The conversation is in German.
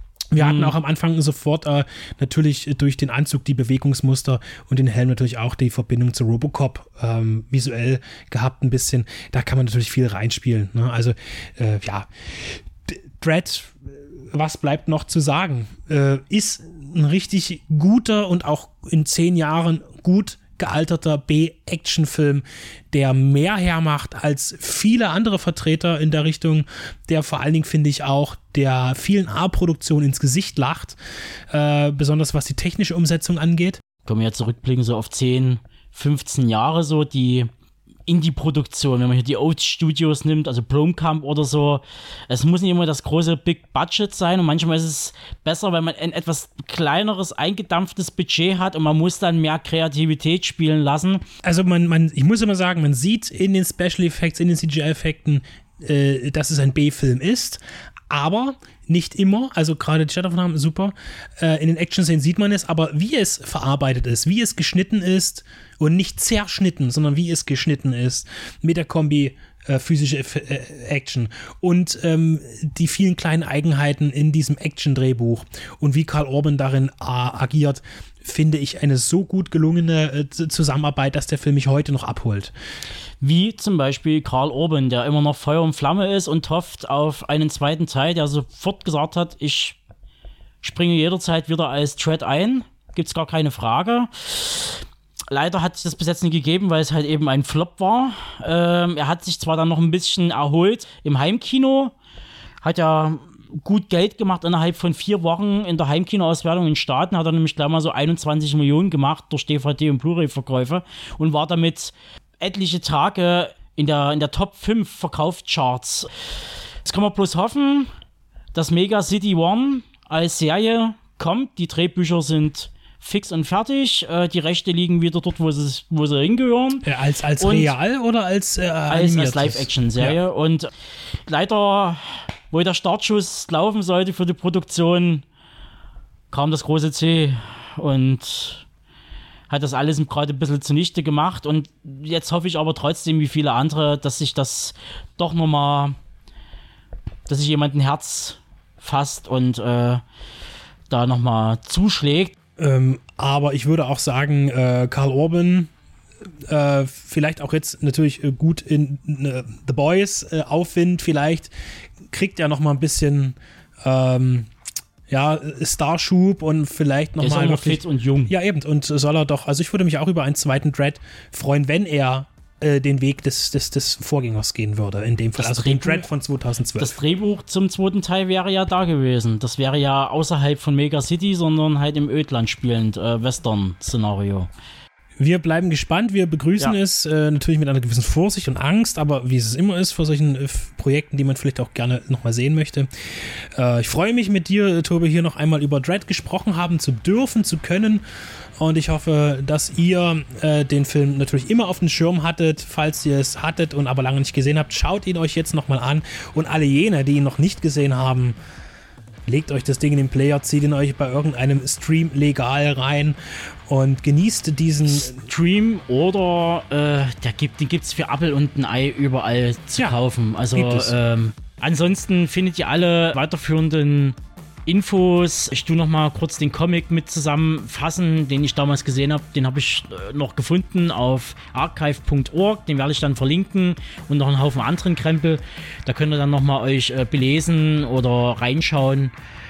Wir hatten mhm. auch am Anfang sofort äh, natürlich durch den Anzug die Bewegungsmuster und den Helm natürlich auch die Verbindung zu Robocop ähm, visuell gehabt ein bisschen. Da kann man natürlich viel reinspielen. Ne? Also äh, ja, Dread, was bleibt noch zu sagen? Äh, ist ein richtig guter und auch in zehn Jahren gut gealterter B-Action-Film, der mehr hermacht als viele andere Vertreter in der Richtung, der vor allen Dingen, finde ich, auch der vielen A-Produktionen ins Gesicht lacht, äh, besonders was die technische Umsetzung angeht. Können wir ja zurückblicken, so auf 10, 15 Jahre so, die Indie-Produktion, wenn man hier die Oats Studios nimmt, also Blomkamp oder so. Es muss nicht immer das große Big Budget sein und manchmal ist es besser, wenn man ein etwas kleineres, eingedampftes Budget hat und man muss dann mehr Kreativität spielen lassen. Also man, man ich muss immer sagen, man sieht in den Special Effects, in den CGI-Effekten, äh, dass es ein B-Film ist, aber nicht immer, also gerade die Shadownamen super. Äh, in den Action-Szenen sieht man es, aber wie es verarbeitet ist, wie es geschnitten ist und nicht zerschnitten, sondern wie es geschnitten ist mit der Kombi äh, physische äh, Action und ähm, die vielen kleinen Eigenheiten in diesem Action-Drehbuch und wie Karl Orban darin agiert, finde ich eine so gut gelungene äh, Zusammenarbeit, dass der Film mich heute noch abholt. Wie zum Beispiel Karl Orban, der immer noch Feuer und Flamme ist und hofft auf einen zweiten Teil, der sofort gesagt hat, ich springe jederzeit wieder als Tread ein. Gibt es gar keine Frage. Leider hat sich das bis jetzt nicht gegeben, weil es halt eben ein Flop war. Ähm, er hat sich zwar dann noch ein bisschen erholt im Heimkino, hat ja gut Geld gemacht innerhalb von vier Wochen in der Heimkinoauswertung in Staaten, hat er nämlich gleich mal so 21 Millionen gemacht durch DVD und Blu-ray-Verkäufe und war damit etliche Tage in der, in der Top 5 Verkaufscharts. Jetzt kann man bloß hoffen, dass Mega City One als Serie kommt. Die Drehbücher sind fix und fertig. Äh, die Rechte liegen wieder dort, wo sie, wo sie hingehören. Ja, als als real oder als äh, als, als Live-Action-Serie. Ja. Und leider, wo der Startschuss laufen sollte für die Produktion, kam das große C und hat das alles gerade ein bisschen zunichte gemacht. Und jetzt hoffe ich aber trotzdem, wie viele andere, dass sich das doch nochmal, dass sich jemand ein Herz fasst und äh, da nochmal zuschlägt. Ähm, aber ich würde auch sagen, äh, Karl Orban, äh, vielleicht auch jetzt natürlich äh, gut in äh, The Boys äh, Aufwind, vielleicht kriegt er noch mal ein bisschen ähm, ja, Starschub und vielleicht noch der mal ist fit und jung. Ja, eben. Und soll er doch, also ich würde mich auch über einen zweiten Dread freuen, wenn er äh, den Weg des, des, des Vorgängers gehen würde, in dem Fall. Das also Drehbuch, den Dread von 2012. Das Drehbuch zum zweiten Teil wäre ja da gewesen. Das wäre ja außerhalb von Mega City, sondern halt im Ödland spielend, äh, Western-Szenario. Wir bleiben gespannt, wir begrüßen ja. es äh, natürlich mit einer gewissen Vorsicht und Angst, aber wie es immer ist vor solchen äh, Projekten, die man vielleicht auch gerne nochmal sehen möchte. Äh, ich freue mich mit dir, Tobi, hier noch einmal über Dread gesprochen haben zu dürfen, zu können. Und ich hoffe, dass ihr äh, den Film natürlich immer auf dem Schirm hattet. Falls ihr es hattet und aber lange nicht gesehen habt, schaut ihn euch jetzt nochmal an. Und alle jene, die ihn noch nicht gesehen haben, legt euch das Ding in den Player, zieht ihn euch bei irgendeinem Stream legal rein und genießt diesen Stream oder äh, der gibt, den gibt es für Apple und ein Ei überall zu ja, kaufen. Also ähm, ansonsten findet ihr alle weiterführenden Infos. Ich tue noch mal kurz den Comic mit zusammenfassen, den ich damals gesehen habe. Den habe ich äh, noch gefunden auf archive.org. Den werde ich dann verlinken und noch einen Haufen anderen Krempel. Da könnt ihr dann noch mal euch äh, belesen oder reinschauen.